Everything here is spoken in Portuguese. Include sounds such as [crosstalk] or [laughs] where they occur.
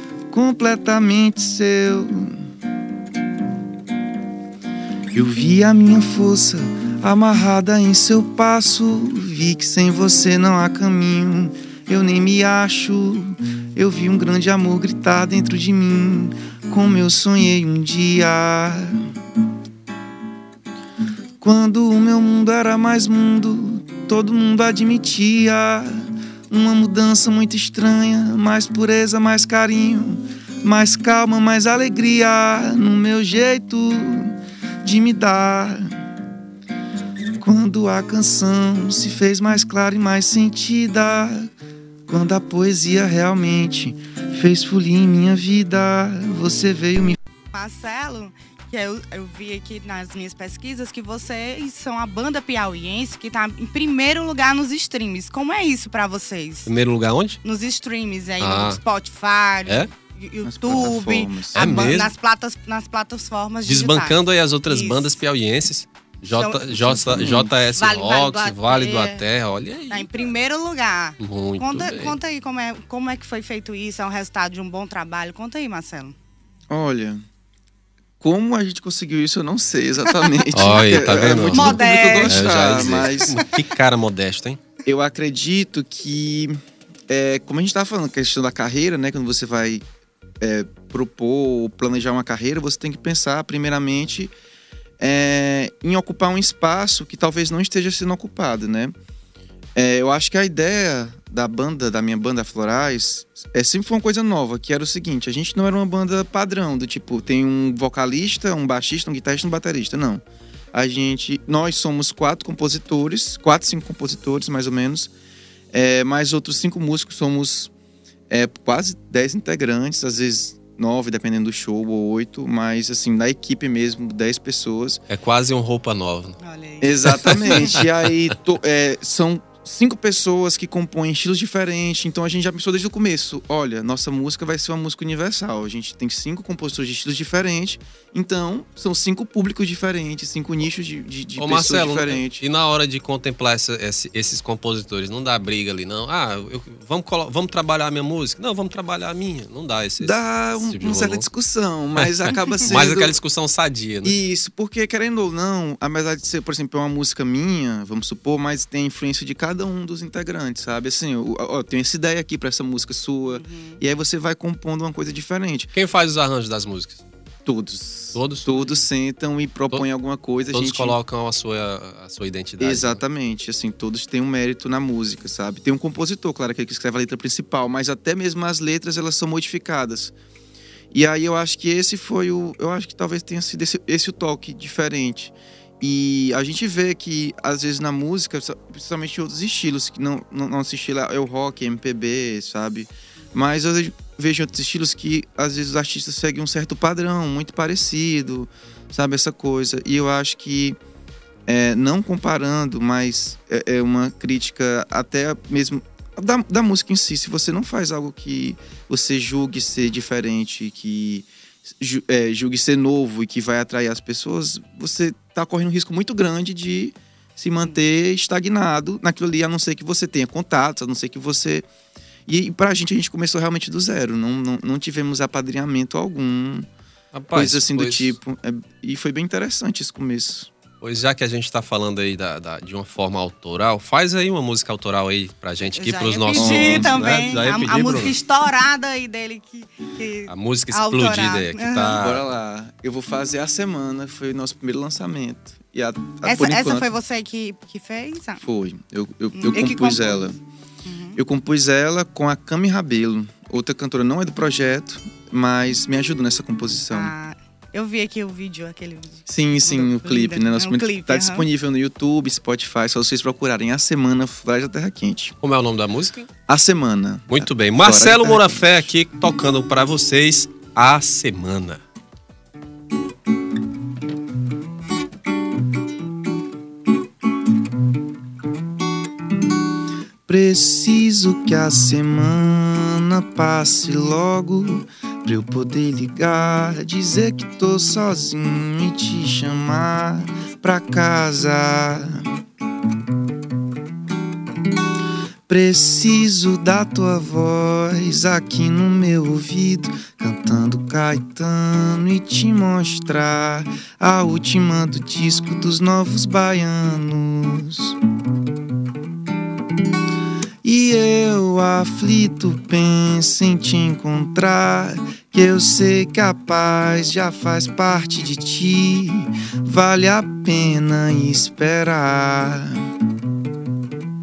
completamente seu. Eu vi a minha força amarrada em seu passo, vi que sem você não há caminho, eu nem me acho. Eu vi um grande amor gritar dentro de mim, como eu sonhei um dia. Quando o meu mundo era mais mundo, todo mundo admitia uma mudança muito estranha, mais pureza, mais carinho, mais calma, mais alegria no meu jeito de me dar. Quando a canção se fez mais clara e mais sentida, quando a poesia realmente fez folia em minha vida, você veio me Marcelo, que eu, eu vi aqui nas minhas pesquisas que vocês são a banda piauiense que tá em primeiro lugar nos streams. Como é isso pra vocês? Primeiro lugar onde? Nos streams aí Ah. no Spotify, É? nas YouTube, plataformas. É a ban- mesmo? nas, platas, nas plataformas digitais. Desbancando aí as outras Isso. bandas piauienses. J, J, JS Vale- Vale Rocks, do Vale do Até. Até, olha aí. Tá em primeiro lugar. Muito Conta, bem. conta aí como é, como é que foi feito isso, é um resultado de um bom trabalho. Conta aí, Marcelo. Olha, como a gente conseguiu isso, eu não sei exatamente. [laughs] Olha, tá vendo? É muito Modesto. É, gostar, dizer. mas Que cara modesto, hein? eu acredito que, é, como a gente estava falando, a questão da carreira, né? Quando você vai é, propor ou planejar uma carreira, você tem que pensar, primeiramente, é, em ocupar um espaço que talvez não esteja sendo ocupado, né? É, eu acho que a ideia da banda, da minha banda Florais, é, sempre foi uma coisa nova, que era o seguinte, a gente não era uma banda padrão, do tipo, tem um vocalista, um baixista, um guitarrista e um baterista, não. A gente, nós somos quatro compositores, quatro, cinco compositores, mais ou menos, é, mais outros cinco músicos, somos é, quase dez integrantes, às vezes nove, dependendo do show, ou oito, mas assim, da equipe mesmo, dez pessoas. É quase um roupa nova. Olha aí. Exatamente. [laughs] e aí to- é, são cinco pessoas que compõem estilos diferentes. Então a gente já pensou desde o começo: olha, nossa música vai ser uma música universal. A gente tem cinco compositores de estilos diferentes. Então são cinco públicos diferentes, cinco nichos de, de, de Ô, pessoas Marcelo, diferentes. e na hora de contemplar essa- esse- esses compositores, não dá briga ali, não? Ah, eu- vamos, vamos trabalhar a minha música? Não, vamos trabalhar a minha. Não dá esse. Dá esse um- tipo uma certa discussão, mas acaba [laughs] sendo. Mais aquela discussão sadia, né? Isso, porque querendo ou não, apesar de ser, por exemplo, uma música minha, vamos supor, mas tem influência de cada um dos integrantes, sabe? Assim, ó, tenho essa ideia aqui pra essa música sua, Uhum. e aí você vai compondo uma coisa diferente. Quem faz os arranjos das músicas? Todos. Todos? Todos sentam e propõem alguma coisa. a Todos gente... colocam a sua, a sua identidade. né? Exatamente, assim, todos têm um mérito na música, sabe? Tem um compositor, claro, aquele que escreve a letra principal, mas até mesmo as letras, elas são modificadas. E aí eu acho que esse foi o... Eu acho que talvez tenha sido esse, esse o toque diferente. E a gente vê que, às vezes, na música, principalmente em outros estilos, que não, não, nosso estilo é o rock, MPB, sabe? Mas eu vejo outros estilos que, às vezes, os artistas seguem um certo padrão, muito parecido, sabe? Essa coisa. E eu acho que é, não comparando, mas é, é uma crítica até mesmo da, da música em si. Se você não faz algo que você julgue ser diferente, que julgue ser novo e que vai atrair as pessoas, você está correndo um risco muito grande de se manter estagnado naquilo ali, a não ser que você tenha contatos, a não ser que você. E pra gente, a gente começou realmente do zero. Não, não, não tivemos apadrinhamento algum, Rapaz, coisa assim do pois- tipo. É, e foi bem interessante esse começo. Pois já que a gente tá falando aí da, da- de uma forma autoral, faz aí uma música autoral aí pra gente aqui, Eu pros ia nossos ouvintes, né? também. Já ia a, pedir, a música estourada aí dele que. que- A música Autoral. explodida aí, que tá... Bora lá. Eu vou fazer a semana, foi o nosso primeiro lançamento. E a, a- Essa, por essa enquanto, foi você que, que fez? Ah, Foi. Eu, eu, eu E que compus ela. Eu compus ela com a Cami Rabelo. Outra cantora não é do projeto, mas me ajudou nessa composição. ah, Eu vi aqui o vídeo, aquele vídeo. Sim, sim, o clipe, né? Nosso é um clipe, tá aham. disponível no YouTube, Spotify, só vocês procurarem A Semana Floresta da Terra Quente. Como é o nome da música? A Semana. Muito bem. Marcelo Morafé aqui tocando pra vocês a semana. Preciso que a semana passe logo pra eu poder ligar, dizer que tô sozinho e te chamar pra casa. Preciso da tua voz aqui no meu ouvido, cantando Caetano e te mostrar a última do disco dos novos baianos. E aflito penso em te encontrar, que eu sei que a paz já faz parte de ti, vale a pena esperar.